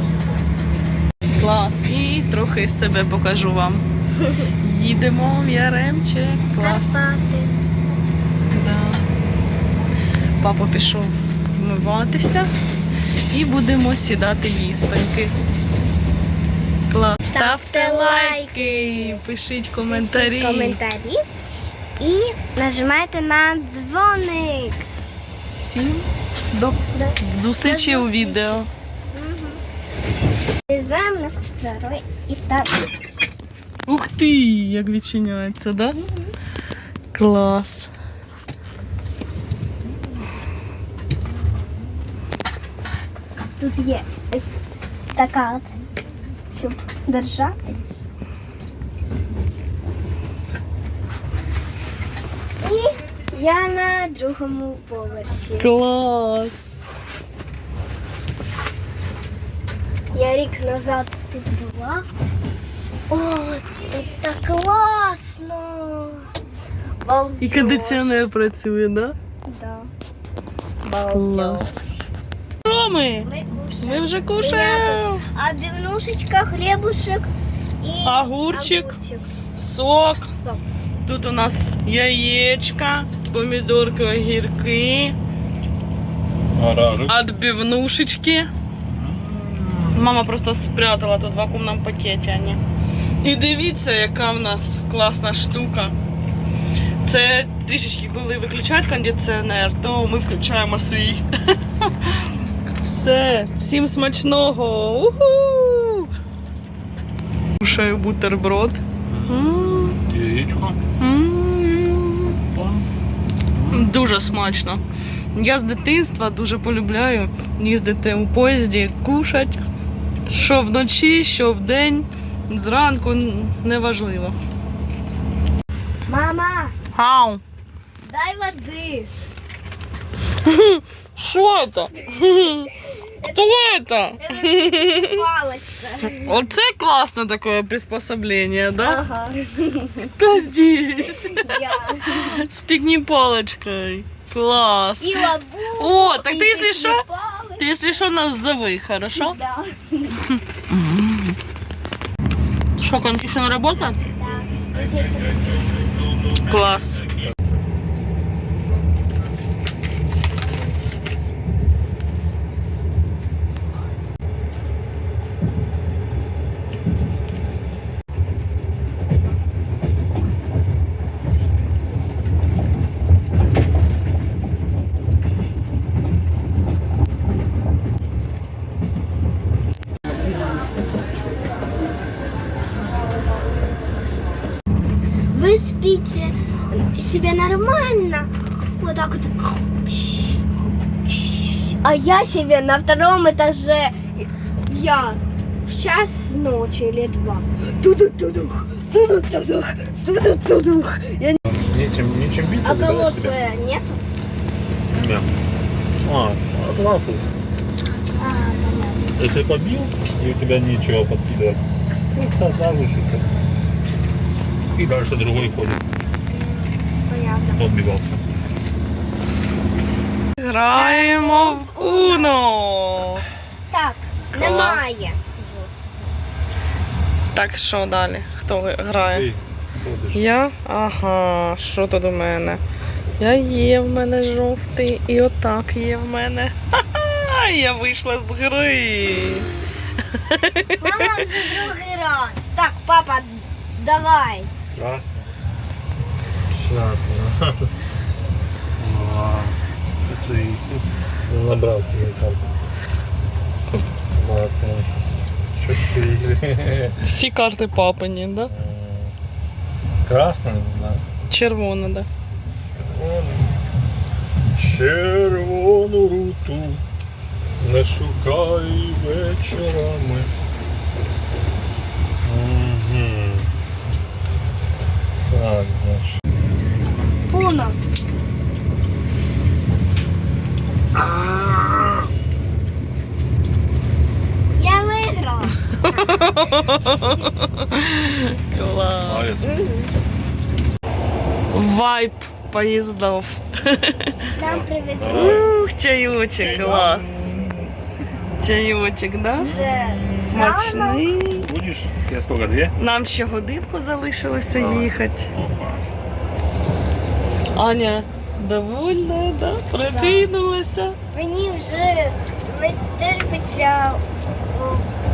Клас. І трохи себе покажу вам. Їдемо в Яремче. Клас. Карпати. Да. Папа пішов вмиватися і будемо сідати їстоньки. Клас. Ставте лайки. пишіть коментарі. Пишіть коментарі і нажимайте на дзвоник. Всім до До зустрічі До у відео. Лізаємо на второй етаж. Ух ти, як відчиняється, да? Клас. Тут є ось така щоб держати. І я на другому поверсі. Клас. Я рік назад тут була. О, тут так класно! І Балдеж. кондиціонер працює, да? Да. Що ми? Ми кушаємо. Ми вже кушаємо. тут обівнушечка, хлібушек і Огурчик. огурчик. Сок. Сок. Тут у нас яєчка, помідорки, огірки, отбивнушечки. Мама просто спрятала тут в вакуумному пакеті. Ані. І дивіться, яка в нас класна штука. Це трішечки, коли виключають кондиціонер, то ми включаємо свій. Все, всім смачного! Уху! Кушаю бутерброд. Яєчко. Дуже смачно. Я з дитинства дуже полюбляю їздити у поїзді, кушати. Що вночі, що вдень, зранку неважливо. Мама, Ау! дай води. Що це? Хто це? Палочка. Оце класне таке приспособлення, да? Ага. Хто здесь? Я. З пікні паличкою. Клас. І лабу. О, так і ти, якщо такі що, палочки. ти, якщо що, нас зови, хорошо? Да. Що, кондишн работает? Да. Здесь себе нормально. Вот так вот. А я себе на втором этаже. Я в час ночи или два. Туду-тудух, туду-тудух, туду-тудух. Я... Нечем, нечем биться А колодца нету? Нет. А, класс уж. А, понятно. Если побил, и у тебя нечего подкидывать, ну, сажаешь и все. И дальше другой ходит, Понятно. кто. Граємо в Уно. Так, Клас. немає. Так, що далі? Хто грає? Ходишь. Я? Ага, що тут у мене? Я є в мене жовтий і отак є в мене. Ха-ха, я вийшла з гри. Мама вже другий раз. Так, папа, давай. Красный. Сейчас. раз. Два. Три. Набрал тебе карты. Два, три. Четыре. Всі карти папині, да? Красный, да. Червона, да. Червону руту не шукай вечорами. Угу. Так, значить. Уно. Я виграла. Клас. Вайп поїздов. Нам привезли Ух, чайочек, клас. Чайочек, да? вже. Смачний. Будеш? Я сколько, две? Нам ще годинку залишилося Давай. їхати. Опа. Аня довольна, да? Прокинулася. Мені вже не терпиться